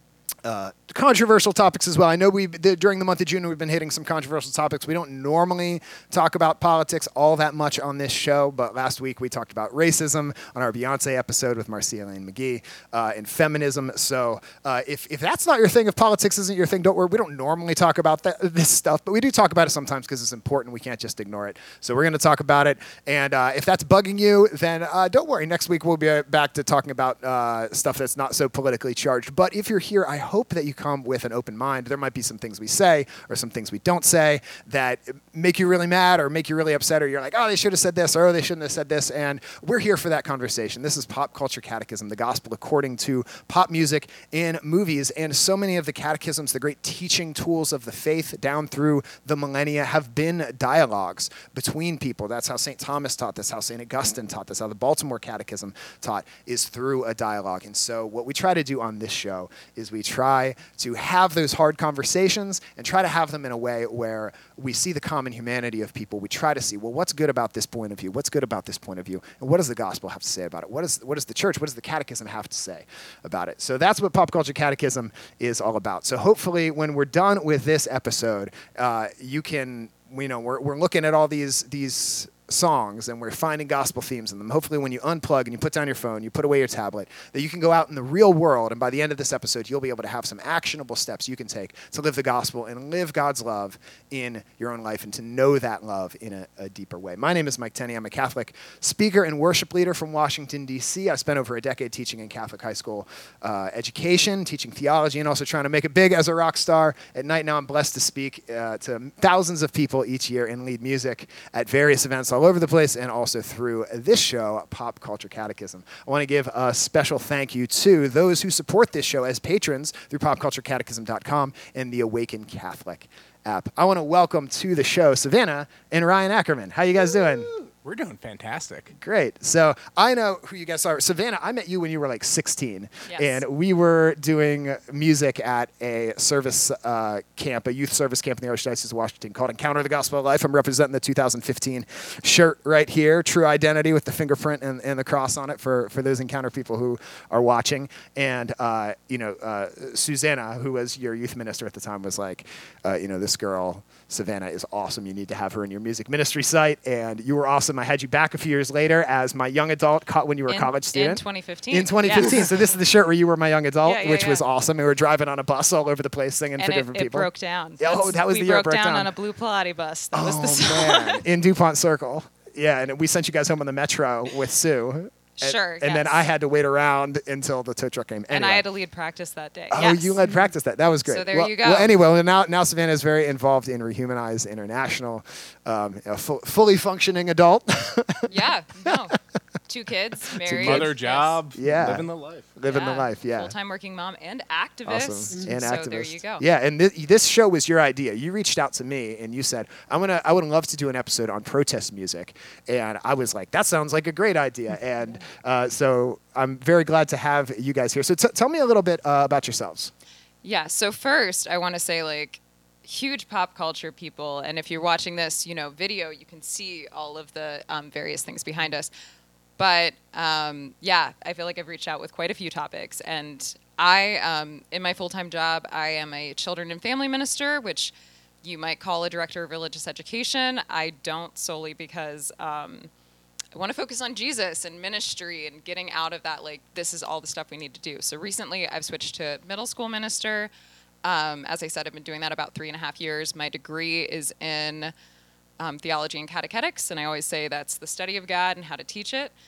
uh, controversial topics as well. I know we during the month of June we've been hitting some controversial topics. We don't normally talk about politics all that much on this show, but last week we talked about racism on our Beyonce episode with Marcia Lane McGee uh, and feminism. So uh, if if that's not your thing, if politics isn't your thing, don't worry. We don't normally talk about that, this stuff, but we do talk about it sometimes because it's important. We can't just ignore it. So we're going to talk about it. And uh, if that's bugging you, then uh, don't worry. Next week we'll be back to talking about uh, stuff that's not so politically charged. But if you're here, I hope that you come with an open mind. There might be some things we say or some things we don't say that make you really mad or make you really upset, or you're like, oh, they should have said this, or oh, they shouldn't have said this. And we're here for that conversation. This is Pop Culture Catechism, the gospel according to pop music in movies. And so many of the catechisms, the great teaching tools of the faith down through the millennia, have been dialogues between people. That's how St. Thomas taught this, how St. Augustine taught this, how the Baltimore Catechism taught, is through a dialogue. And so, what we try to do on this show is we try to have those hard conversations and try to have them in a way where we see the common humanity of people. We try to see, well, what's good about this point of view? What's good about this point of view? And what does the gospel have to say about it? What, is, what does the church, what does the catechism have to say about it? So that's what Pop Culture Catechism is all about. So hopefully, when we're done with this episode, uh, you can, you know, we're, we're looking at all these, these songs and we're finding gospel themes in them. Hopefully, when you unplug and you put down your phone, you put away your tablet, that you can go out in the real world. And by the end of this episode, you'll be able to have some actionable steps you can take to live the gospel and live God's love in your own life and to know that love in a, a deeper way. My name is Mike Tenney. I'm a Catholic speaker and worship leader from Washington, D.C. I spent over a decade teaching in Catholic high school uh, education, teaching theology, and also trying to make it big as a rock star. At night now, I'm blessed to speak uh, to thousands of people each year and lead music at various events all over the place and also through this show, Pop Culture Catechism. I want to give a special thank you to those who support this show as patrons through popculturecatechism.com and the Awaken Catholic app. I want to welcome to the show Savannah and Ryan Ackerman. How you guys doing? We're doing fantastic. Great. So I know who you guys are. Savannah, I met you when you were like 16. Yes. And we were doing music at a service uh, camp, a youth service camp in the Archdiocese of Washington called Encounter the Gospel of Life. I'm representing the 2015 shirt right here, True Identity with the fingerprint and, and the cross on it for, for those Encounter people who are watching. And, uh, you know, uh, Susanna, who was your youth minister at the time, was like, uh, you know, this girl, Savannah, is awesome. You need to have her in your music ministry site. And you were awesome. I had you back a few years later as my young adult co- when you were a In- college in student. 2015, In 2015. yes. So this is the shirt where you were my young adult, Yeah, yeah, which was awesome. We were driving on a bus all over the place singing and for it, different it people. broke down. Yeah, oh, that was the year it broke broke down, down. on a blue Pilati bus. That was oh, the song. man. In DuPont Circle. Yeah, and we sent you guys home on the metro with Sue. And- Sure, And then. I had to wait around until the tow truck came. In. And I had to lead practice that day. Oh, yes. you led practice that. That was great. So there well, you go. Well, anyway, well, now now Savannah is very involved in Rehumanize International, um, a fully functioning adult, Yeah, no. Two kids, married. Mother job, Yeah. living the life. living the life. Yeah. Full-time working mom and activist. Awesome. And so activist. there you go. Yeah, and thi- this show was your idea. You reached out to me and you said, "I'm gonna, I would love to do an episode on protest music," and I was like, "That sounds like a great idea." And uh, so I'm very glad to have you guys here. So t- tell me a little bit uh, about yourselves. Yeah. So first, I want to say like huge pop culture people, and if you're watching this, you know, video, you can see all of the um, various things behind us. But um, yeah, I feel like I've reached out with quite a few topics, and I, um, in my full-time job, I am a children and family minister, which you might call a director of religious education. I don't solely because. Um, I want to focus on Jesus and ministry and getting out of that, like, this is all the stuff we need to do. So recently I've switched to middle school minister. Um, as I said, I've been doing that about three and a half years. My degree is in um, theology and catechetics, and I always say that's the study of God and how to teach it.